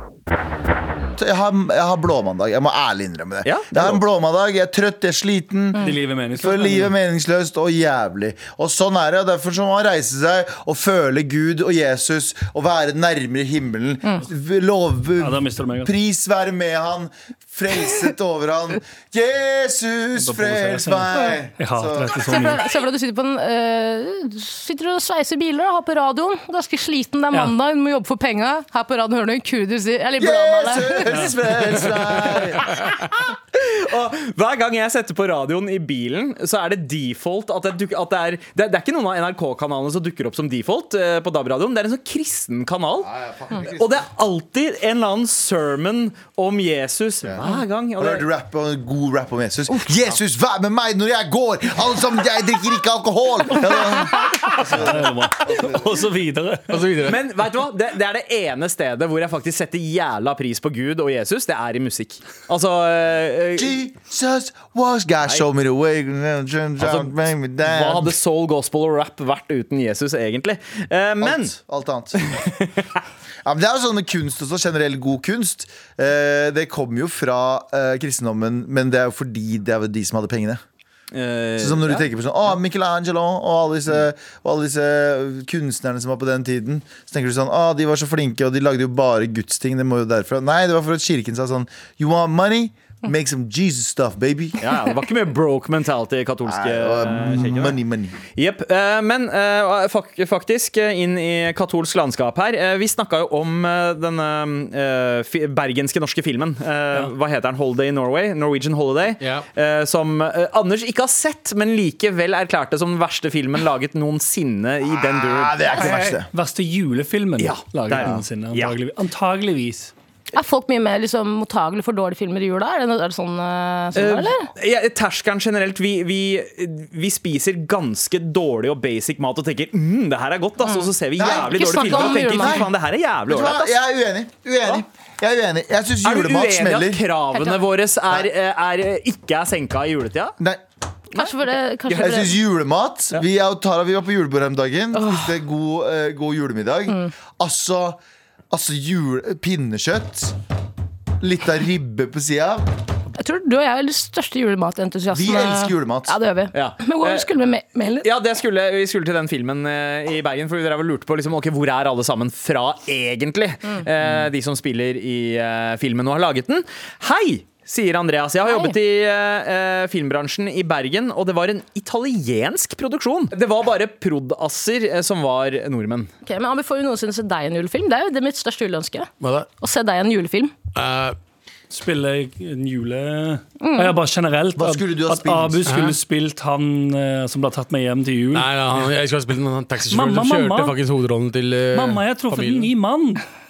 Jeg har, jeg har blåmandag. Jeg må ærlig innrømme det. Ja, det er jeg har en blåmandag, jeg er trøtt, jeg er sliten. Det livet er meningsløst. For livet er meningsløst og jævlig. Og sånn er det. og Derfor så må man reise seg og føle Gud og Jesus og være nærmere himmelen. Lov, Mm. Ja, da mister du meg. altså. Pris være med han, frelset over han. Jesus, Da provoserer frels meg! sånn. Jeg hater dette så Se for mye. deg- se for deg at du sitter, på en, eh, du sitter og sveiser biler og har på radioen. Ganske sliten, det er Ja. mandag, du må jobbe for penga. Her på radioen hører du en kurder si Eller blåmale. Jesus, frels meg! Og hver gang jeg setter på radioen i bilen, så er det default at det, duk- at det er det, det er ikke noen av NRK-kanalene som dukker opp som default eh, på DAB-radioen. Det er en sånn kristen kanal. Og det er alltid en eller annen sermon om Jesus hver gang. Og Har det, du hørt rap og god rap om Jesus? Jesus, vær med meg når jeg går! Alle sammen, jeg drikker ikke alkohol! Og så videre. Og så videre. men vet du hva? Det, det er det ene stedet hvor jeg faktisk setter jævla pris på Gud og Jesus. Det er i musikk. Altså eh, eh, Jesus was God, show me the way Don't make me down. Altså, Hva hadde soul, gospel og rap vært uten Jesus, egentlig? Eh, men alt, alt annet. Ja, men det er jo sånn med kunst også, generell god kunst. Eh, det kommer jo fra eh, kristendommen, men det er jo fordi det er jo de som hadde pengene. eh, Så som når du ja. Mm. tenker på sånn, å, Michelangelo og alle, disse, og alle disse kunstnerne som var på den tiden Så tenker du sånn, å, de var så flinke og de lagde jo bare gudsting Det må jo derfra Nei, det var for at kirken sa sånn You want money? Make some Jesus stuff, baby ja, ja, Det var ikke mye broke mentality i Nei, katolske det var eh, kirker, da. Money, money Jepp. eh, men eh, fak faktisk, eh, inn i katolsk landskap her. Eh, vi snakka jo om eh, denne eh, fi bergenske norske filmen. Eh, Hva heter den? Holiday in Norway? Norwegian Holiday. Ja. Eh, som eh, Anders ikke har sett, men likevel erklærte som den verste filmen laget noensinne i den Nei, duren. Ah, det er ikke det verste Verste julefilmen Ja, laget der, ja. noensinne. Ja. Antagelig, antageligvis. Er folk mye mer liksom, mottagelige for dårlige filmer i jula? Er det, er det sånn, eh, sånn eller? Eh, ja, terskelen generelt vi, vi, vi spiser ganske dårlig og basic mat og tenker mm, det her er godt, ass. Og så ser vi Nei, jævlig ikke dårlige snakk filmer om og tenker julemat. fy faen, det her er jævlig Vet du hva? ålreit, ass. Jeg er uenig, uenig Jeg er uenig, jeg Er synes du julemat uenig i at smeller kravene våre er, eh, er, ikke er senka i juletida? Nei, Kanskje for det, kanskje jeg for synes det. julemat Vi, jeg og Tara, vi var på julebord her om dagen Spiste god, eh, god julemiddag Altså, altså jule, pinnekjøtt Litt av ribbe på sida. Jeg tror du og jeg er de største julematentusiastene. Vi elsker julemat. Ja, det gjør vi. Ja. Eh, Men hvor skulle vi med, med heller? Ja, det skulle, vi skulle til den filmen eh, i Bergen, for vi drev og lurte på liksom, ok, hvor er alle sammen fra egentlig? Eh, de som spiller i eh, filmen og har laget den. Hei! Sier Andreas. Jeg har Hei. jobbet i eh, eh, filmbransjen i Bergen, og det var en italiensk produksjon. Det var bare prod.asser eh, som var nordmenn. Ok, men Amir, får du noensinne se deg i en julefilm? Det er jo det mitt største juleønske. Hva da? Å se deg i en julefilm. Eh, Spiller jeg en jule... Ja, bare generelt. Hva at- skulle du ha at spilt? Abu Hæ? skulle spilt han eh, som ble tatt med hjem til jul. nei, nei, han, jeg skulle ha spilt med han taxisjåføren Mamma, som kjørte mamma. faktisk hovedrollen til eh, Mamma, jeg har truffet en familien. ny mann.